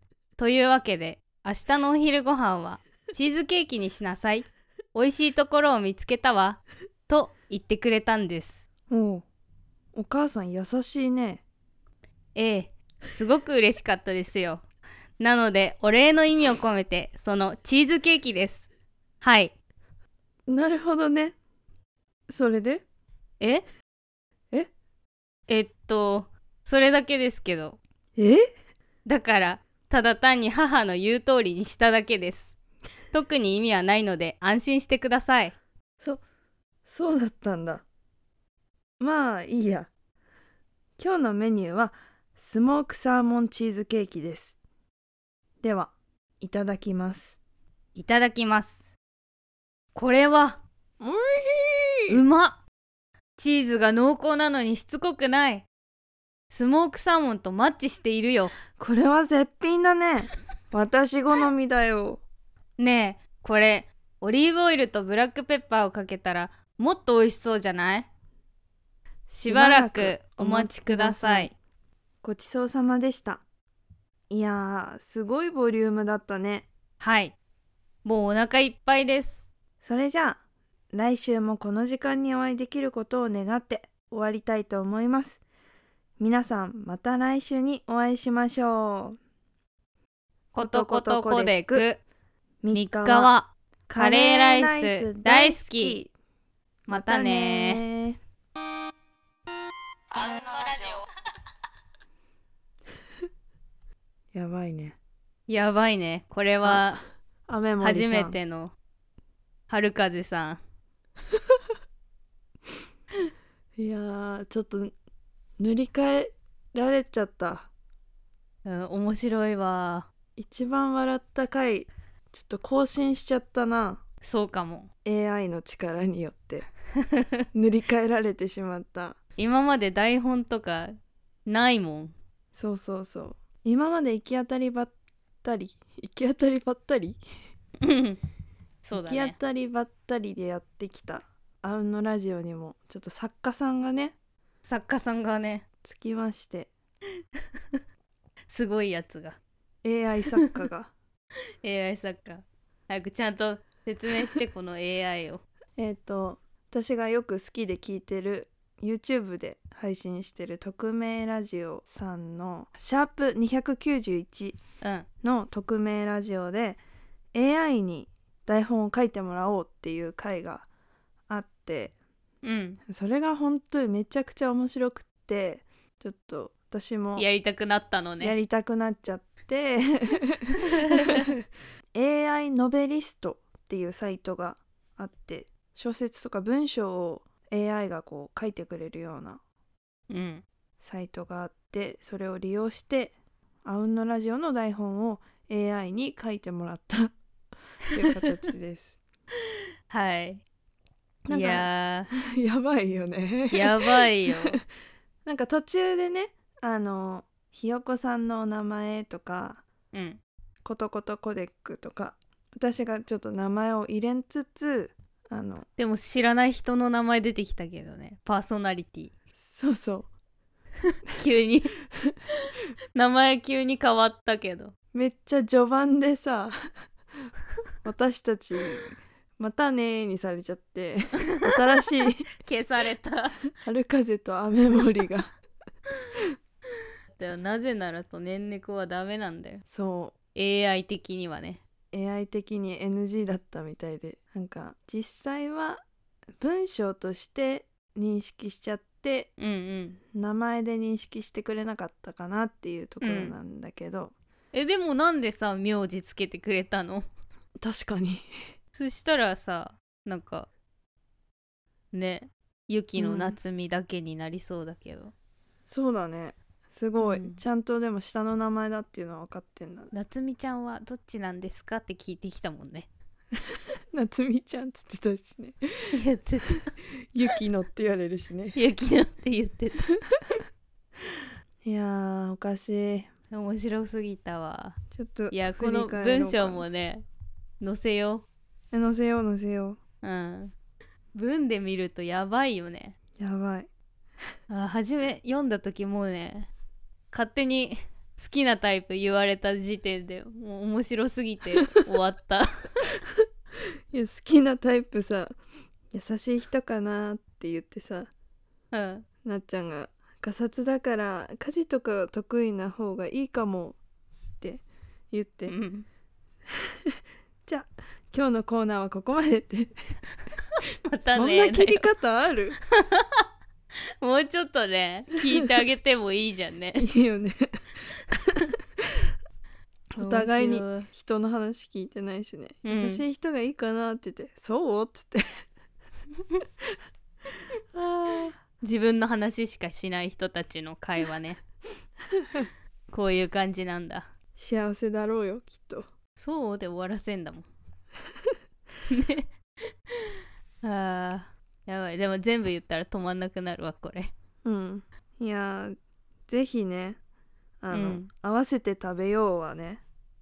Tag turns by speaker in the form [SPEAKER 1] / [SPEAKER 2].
[SPEAKER 1] というわけで明日のお昼ご飯はチーズケーキにしなさい美味しいところを見つけたわと言ってくれたんです
[SPEAKER 2] うほうお母さん優しいね
[SPEAKER 1] ええすごく嬉しかったですよなのでお礼の意味を込めてそのチーズケーキですはい
[SPEAKER 2] なるほどねそれで
[SPEAKER 1] え
[SPEAKER 2] え
[SPEAKER 1] えっとそれだけですけど
[SPEAKER 2] え
[SPEAKER 1] だからただ単に母の言う通りにしただけです特に意味はないので安心してください
[SPEAKER 2] そうだったんだまあいいや今日のメニューはスモークサーモンチーズケーキですではいただきます
[SPEAKER 1] いただきますこれは
[SPEAKER 2] おいう
[SPEAKER 1] まっチーズが濃厚なのにしつこくないスモークサーモンとマッチしているよ
[SPEAKER 2] これは絶品だ ね私好みだよ
[SPEAKER 1] ねえこれオリーブオイルとブラックペッパーをかけたらもっと美味しそうじゃないしばらくお待ちください
[SPEAKER 2] ごちそうさまでしたいやーすごいボリュームだったね
[SPEAKER 1] はいもうお腹いっぱいです
[SPEAKER 2] それじゃあ来週もこの時間にお会いできることを願って終わりたいと思います皆さんまた来週にお会いしましょ
[SPEAKER 1] コトコトコデック
[SPEAKER 2] う
[SPEAKER 1] 3日はカレーライス大好きま
[SPEAKER 2] ま
[SPEAKER 1] た
[SPEAKER 2] た
[SPEAKER 1] ね
[SPEAKER 2] ねやばいね
[SPEAKER 1] やばいねこれは
[SPEAKER 2] 雨も
[SPEAKER 1] 初めての春風さん
[SPEAKER 2] いやーちょっと塗り替えられちゃった
[SPEAKER 1] うん、面白いわ
[SPEAKER 2] 一番笑った回ちょっと更新しちゃったな
[SPEAKER 1] そうかも
[SPEAKER 2] AI の力によって 塗り替えられてしまった
[SPEAKER 1] 今まで台本とかないもん
[SPEAKER 2] そうそうそう今まで行き当たりばったり行き当たりばったり、
[SPEAKER 1] そう
[SPEAKER 2] 行
[SPEAKER 1] だ
[SPEAKER 2] き
[SPEAKER 1] ね
[SPEAKER 2] 当たりばったりでやってきたあうんのラジオにもちょっと作家さんがね
[SPEAKER 1] 作家さんがね
[SPEAKER 2] つきまして
[SPEAKER 1] すごいやつが
[SPEAKER 2] AI 作家が
[SPEAKER 1] AI 作家早くちゃんと説明してこの AI を
[SPEAKER 2] えっと私がよく好きで聞いてる YouTube で配信してる匿名ラジオさんの「シャープ #291」
[SPEAKER 1] うん
[SPEAKER 2] の匿名ラジオで AI に台本を書いてもらおうっていう回があって
[SPEAKER 1] うん
[SPEAKER 2] それが本当にめちゃくちゃ面白くってちょっと私も
[SPEAKER 1] やりたくなったの
[SPEAKER 2] や
[SPEAKER 1] ね
[SPEAKER 2] りたくなっちゃって AI ノベリストっていうサイトがあって小説とか文章を AI がこう書いてくれるような
[SPEAKER 1] うん
[SPEAKER 2] サイトがあってそれを利用してあうんのラジオの台本を AI に書いてもらったっていう形 です。
[SPEAKER 1] はい
[SPEAKER 2] なん
[SPEAKER 1] い
[SPEAKER 2] か
[SPEAKER 1] や
[SPEAKER 2] やばいよね
[SPEAKER 1] ーやばい よ
[SPEAKER 2] なんか途中でねあのひよこさんのお名前とか
[SPEAKER 1] うん
[SPEAKER 2] ことことコデックとか私がちょっと名前を入れんつつあの
[SPEAKER 1] でも知らない人の名前出てきたけどねパーソナリティ
[SPEAKER 2] そうそう
[SPEAKER 1] 急に 名前急に変わったけど
[SPEAKER 2] めっちゃ序盤でさ 私たち「またねー」にされちゃって新しい
[SPEAKER 1] 消された
[SPEAKER 2] 春風と雨森が
[SPEAKER 1] だよなぜならとねんねこはダメなんだよ
[SPEAKER 2] そ
[SPEAKER 1] AI 的にはね
[SPEAKER 2] う AI 的に NG だったみたいでなんか実際は文章として認識しちゃって
[SPEAKER 1] うんうん
[SPEAKER 2] 名前で認識してくれなかったかなっていうところなんだけど、
[SPEAKER 1] えでもなんでさ名字つけてくれたの
[SPEAKER 2] 確かに
[SPEAKER 1] そしたらさなんかねゆきの夏美だけになりそうだけど、
[SPEAKER 2] そうだねすごい、
[SPEAKER 1] うん
[SPEAKER 2] ちゃんとでも下の名前だっていうのは分かってんだね
[SPEAKER 1] 夏美ちゃんはどっちなんですかって聞いてきたも んね
[SPEAKER 2] 夏美ちゃんっつってたし ね
[SPEAKER 1] 言ってた
[SPEAKER 2] ゆきのって言われるしね
[SPEAKER 1] ゆきのって言ってた
[SPEAKER 2] いやーおかしい
[SPEAKER 1] 面白すぎたわ
[SPEAKER 2] ちょっと
[SPEAKER 1] いや
[SPEAKER 2] 振
[SPEAKER 1] こ
[SPEAKER 2] り
[SPEAKER 1] の
[SPEAKER 2] 返ろ
[SPEAKER 1] 文
[SPEAKER 2] うかな
[SPEAKER 1] 章もね載せよ
[SPEAKER 2] 載せよう載せよ
[SPEAKER 1] ううん文で見るとやばいよね
[SPEAKER 2] うやばい
[SPEAKER 1] あ初め読んだ時もうね勝手に好きなタイプ言われた時点でもう面白すぎて終 わった
[SPEAKER 2] いや好きなタイプさ優しい人かなって言ってさ
[SPEAKER 1] うん
[SPEAKER 2] なっちゃんが「がさつだから家事とか得意な方がいいかも」って言って、
[SPEAKER 1] うん
[SPEAKER 2] 今日のコーナーはここまで」って
[SPEAKER 1] また
[SPEAKER 2] そん
[SPEAKER 1] ね
[SPEAKER 2] な切り方ある
[SPEAKER 1] もうちょっとね聞いてあげてもいいじゃんね
[SPEAKER 2] いいよね お互いに
[SPEAKER 1] 面
[SPEAKER 2] 人
[SPEAKER 1] 白
[SPEAKER 2] の話聞いてないしね、
[SPEAKER 1] うん
[SPEAKER 2] 優しい人がいいかなって言って「そう?」っつって あー
[SPEAKER 1] 自分の話しかしない人たちの会話 ねこういう感じなんだ
[SPEAKER 2] 幸せだろうよきっと
[SPEAKER 1] そうで終わらせんだもんね あーやばいでも全部言ったら止まんなくなるわこれ
[SPEAKER 2] うんいやーぜひねあの、
[SPEAKER 1] うん
[SPEAKER 2] 合わせて食べようはね